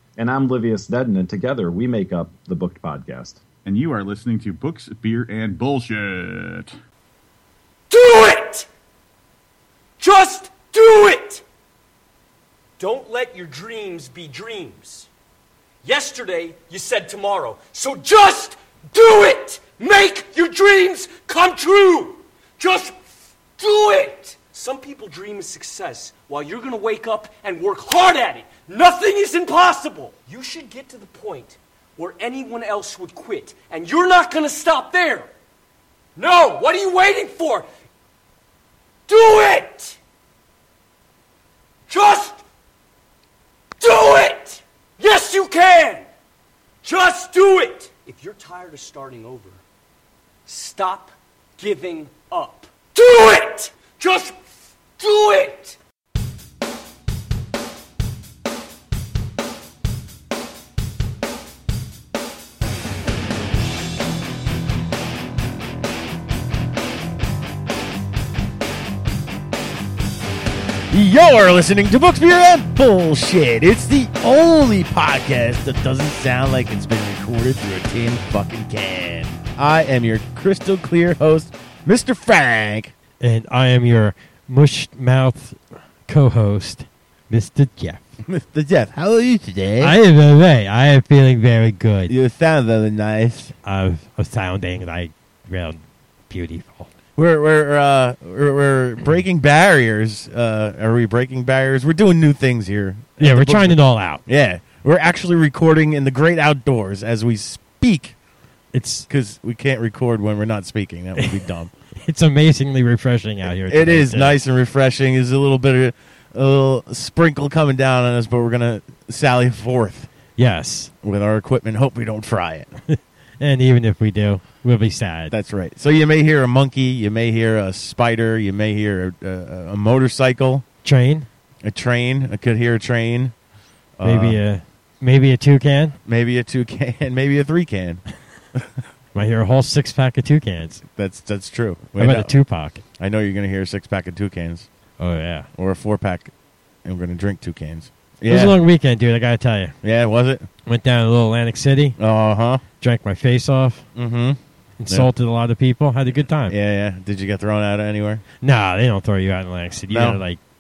And I'm Livia Snedden, and together we make up the Booked Podcast. And you are listening to Books, Beer, and Bullshit. Do it! Just do it! Don't let your dreams be dreams. Yesterday, you said tomorrow. So just do it! Make your dreams come true! Just do it! Some people dream of success while you're gonna wake up and work hard at it. Nothing is impossible! You should get to the point where anyone else would quit, and you're not gonna stop there! No! What are you waiting for? Do it! Just do it! Yes, you can! Just do it! If you're tired of starting over, stop giving up. Do it! Just do it! You're listening to Books, Beer, and Bullshit. It's the only podcast that doesn't sound like it's been recorded through a tin fucking can. I am your crystal clear host, Mr. Frank. and I am your mush mouth co-host, Mr. Jeff. Mr. Jeff, how are you today? I am all right. I am feeling very good. you sound very nice. I'm, I'm sounding like real beautiful. We're we're uh, we're, we're breaking barriers. Uh, are we breaking barriers? We're doing new things here. Yeah, we're Book- trying it all out. Yeah, we're actually recording in the great outdoors as we speak It's because we can't record when we're not speaking. That would be dumb. it's amazingly refreshing out here. uh, It today, is too. nice and refreshing. There's a little bit of a little sprinkle coming down on us, but we're gonna sally forth uh, Yes, with our equipment. Hope we don't fry it. and even if we do, we'll be sad. That's right. So you may hear a monkey, you may hear a spider, you may hear a, a, a motorcycle, Train, a train. I could hear a train. Uh, maybe a maybe a toucan. Maybe a two can, maybe a three can. Might hear a whole six pack of toucans. That's that's true. How about a know- Tupac? I know you're gonna hear a six pack of two cans Oh yeah. or a four pack, and we're gonna drink two cans. It was a Yeah, long weekend, dude. I gotta tell you. yeah, was it? Went down to Little Atlantic City, Uh huh. drank my face off. Mm hmm. insulted a lot of people, had a good time. Yeah, yeah. Did you get thrown out anywhere? Nah, they don't throw you out in Atlantic City. You No. gotta like,